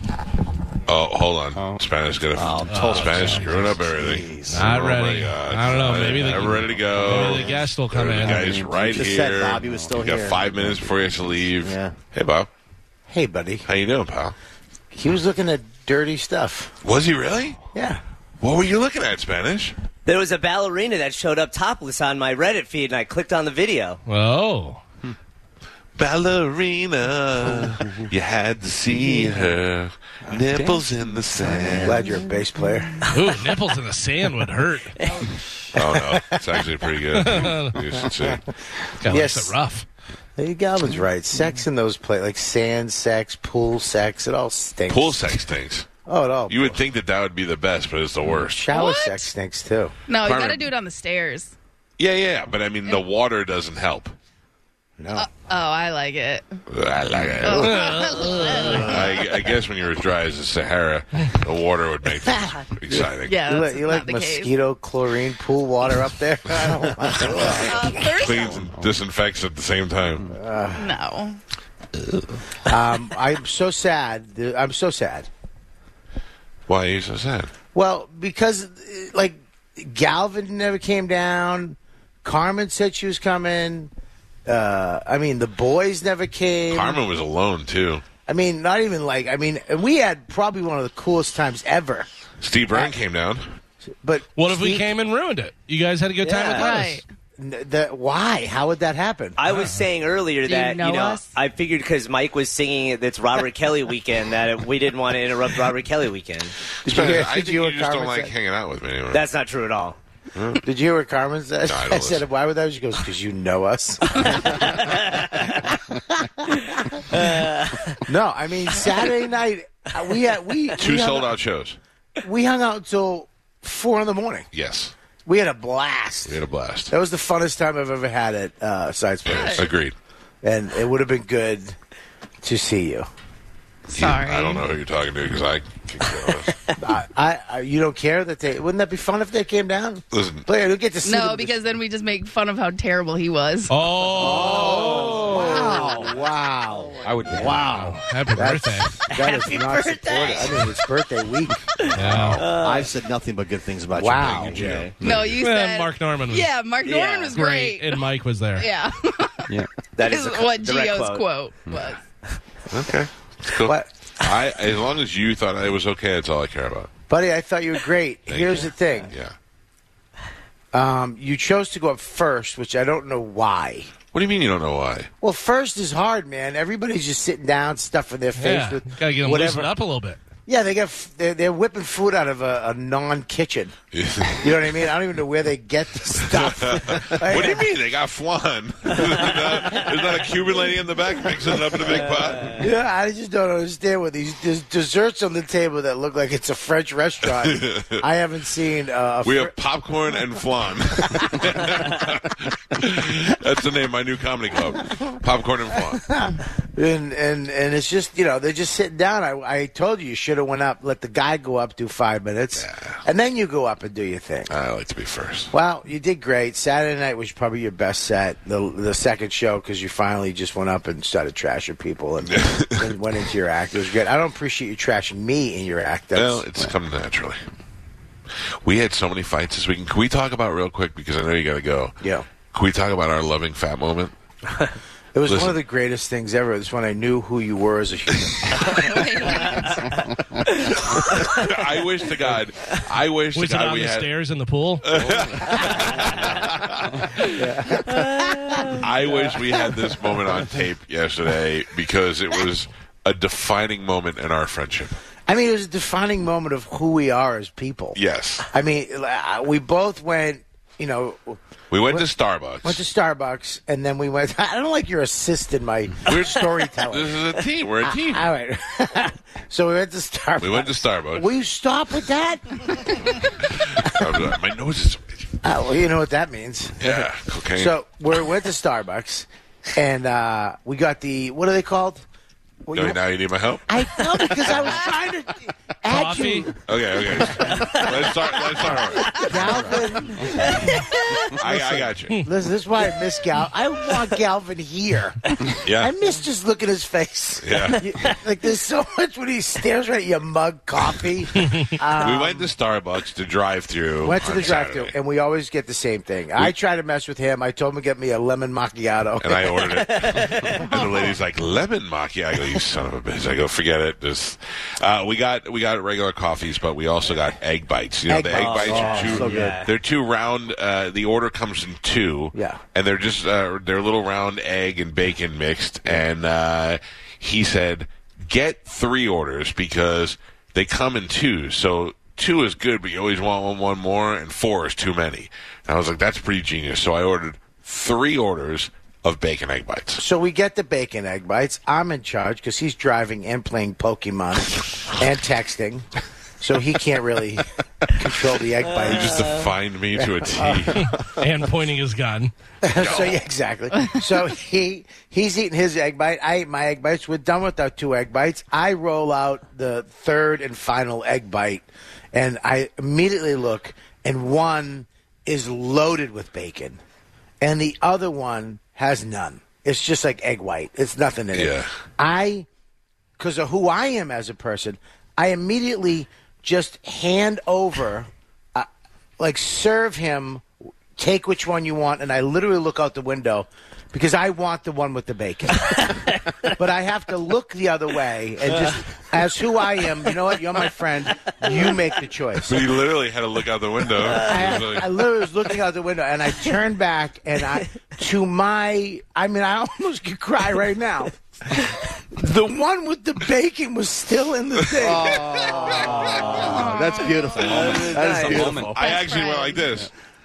Oh, hold on. Spanish gonna Spanish screwing up everything. Oh, Not oh ready. My God. I don't know. Maybe the- I'm ready to go. maybe the guest will come The in. Guys, right Just here. said Bobby was still you got here. five minutes before you have to leave. Yeah. Hey, Bob. Hey, buddy. How you doing, pal? He was looking at dirty stuff. Was he really? Yeah. What were you looking at, Spanish? There was a ballerina that showed up topless on my Reddit feed, and I clicked on the video. Whoa. Ballerina, you had to see her nipples in the sand. Glad you're a bass player. Ooh, nipples in the sand would hurt. Oh no, it's actually pretty good. You should see. God, Yes. that's rough. Lady Galvin's right. Sex in those places, like sand sex, pool sex, it all stinks. Pool sex stinks. Oh, it all. You would think that that would be the best, but it's the worst. Shower What? sex stinks too. No, you Carmen. got to do it on the stairs. Yeah, yeah, but I mean the water doesn't help. No. Oh, I like it. I like it. I, I guess when you're as dry as the Sahara, the water would make things exciting. Yeah, you that's like, you not like the case. mosquito chlorine pool water up there? I don't want it. Uh, there's Cleans and disinfects at the same time. no. um, I'm so sad. th- I'm so sad. Why are you so sad? Well, because uh, like Galvin never came down. Carmen said she was coming. Uh, I mean, the boys never came. Carmen was alone too. I mean, not even like I mean, and we had probably one of the coolest times ever. Steve Byrne came down. But What if we Steve- came and ruined it? You guys had a good time Yeah. with us. Right. N- that- why? How would that happen? I was saying earlier Do you that know you know us? I figured because Mike was singing it, it's Robert Kelly weekend that it, we didn't want to interrupt Robert Kelly weekend. Did you hear- Spanish, I did think you you hear just don't Carmen like said- hanging out with me anymore. That's not true at all. Did you hear what Carmen said? No, I don't I, said, listen. "Why would that?" She goes, "Because you know us." no, I mean Saturday night uh, we had we Two we hung sold out shows. we hung out till four in the morning. Yes. We had a blast. We had a blast. that was the funnest time I've ever had at uh, Sides Brothers, Agreed. and it would have been good to see you. Sorry. I don't know who you're talking to because I can go. I, I, I you don't care that they wouldn't that be fun if they came down? Listen, Player, you get to see. No, them. because then we just make fun of how terrible he was. Oh. Wow! Wow! I would. Wow! Happy That's- birthday. That is not supported. I mean, it's birthday week. I've said nothing but good things about Wow. you. Thank you, Jay. No, you Well, said Mark Norman was Yeah, Mark Yeah. Norman was great, great. and Mike was there. Yeah, Yeah. That is is a co- what direct Gio's quote. quote, was. Okay. It's cool. What? I, as long as you thought it was okay, that's all I care about. Buddy, I thought you were great. Thank Here's you. the thing. Yeah. Um, you chose to go up first, which I don't know why. What do you mean you don't know why? Well, first is hard, man. Everybody's just sitting down, stuffing their face Yeah. with Gotta get them whatever. loosened up a little bit. Yeah, they got f- they're, they're whipping food out of a, a non-kitchen. what You know what I mean? I don't even know where they get the stuff. do you mean they got flan? There's not, there's not a Cuban lady in the back mixing it up in a big pot. Yeah, I just don't understand what these there's desserts on the table that look like it's a French restaurant. I haven't seen. Uh, a We Fr- have popcorn and flan. That's the name of my new comedy club. Popcorn and flan. and and and it's just you know they're just sitting down. I I told you you should have went up, let the guy go up, do five minutes, and then you go up and do your thing. I like to be first. Well, you did great. Saturday night was probably your best set. The the second show because you finally just went up and started trashing people and, and went into your act. It was good. I don't appreciate you trashing me in your act. That's, Well, it's come naturally. We had so many fights this weekend. Can we talk about real quick because I know you got to go? Yeah. Can we talk about our loving fat moment? it was listen. one of the greatest things ever. It's when I knew who you were as a human. I wish to God, I wish Was to it God on we the had. stairs in the pool? I wish we had this moment on tape yesterday because it was a defining moment in our friendship. I mean, it was a defining moment of who we are as people. Yes, I mean, uh, we both went. You know, we went to Starbucks. went to Starbucks and then we went. I don't like your assist in my storytelling. this is a team. We're a team. All right. so we went to Starbucks. Ah. We went to Starbucks. Will you stop with that? My nose is. Uh, well, you know what that means. Yeah, cocaine. So we went to Starbucks, and uh, we got the what are they called? Well, No, you- now you need my help. I know because I was trying to add Coffee? you, Okay, okay. let's start. Let's start. Galvin. I, I got you. Listen, this is why I miss Gal. I want Galvin here. Yeah. I miss just looking at his face. Yeah. like there's so much when he stares right at your mug coffee. Um, we went to Starbucks to drive through. Went to the drive-thru, and we always get the same thing. I try to mess with him. I told him to get me a lemon macchiato. and I ordered it. and the lady's like, "Lemon macchiato." I go, "You son of a bitch!" I go, "Forget it." Just uh, we got we got regular coffees, but we also got egg bites. You know, Egg the egg bites. bites are Oh, two. so good. They're two round. Uh, the order comes in two. Yeah. and they're just uh, they're little round egg and bacon mixed. And uh, he said, "Get three orders because they come in twos." So. Two is good, but you always want one, one more, and four is too many. And I was like, "That's pretty genius." So I ordered three orders of bacon egg bites. So we get the bacon egg bites. I'm in charge because he's driving and playing Pokemon and texting. So he can't really control the egg You bites. just defined me to a T. and pointing his gun. so yeah, exactly. So he he's eating his egg bite. I eat my egg bites. We're done with our two egg bites. I roll out the third and final egg bite, and I immediately look, and one is loaded with bacon, and the other one has none. It's just like egg white. It's nothing in Yeah. it. I, because of who I am as a person, I immediately just hand over uh, like serve him take which one you want and i literally look out the window because i want the one with the bacon but i have to look the other way and just as who i am you know what you're my friend you make the choice But he literally had to look out the window. I, He was I like, literally was looking out the window and i turned back and i to my i mean i almost could cry right now the one with the bacon was still in the thing Oh, that's beautiful. That is beautiful. I actually went like this.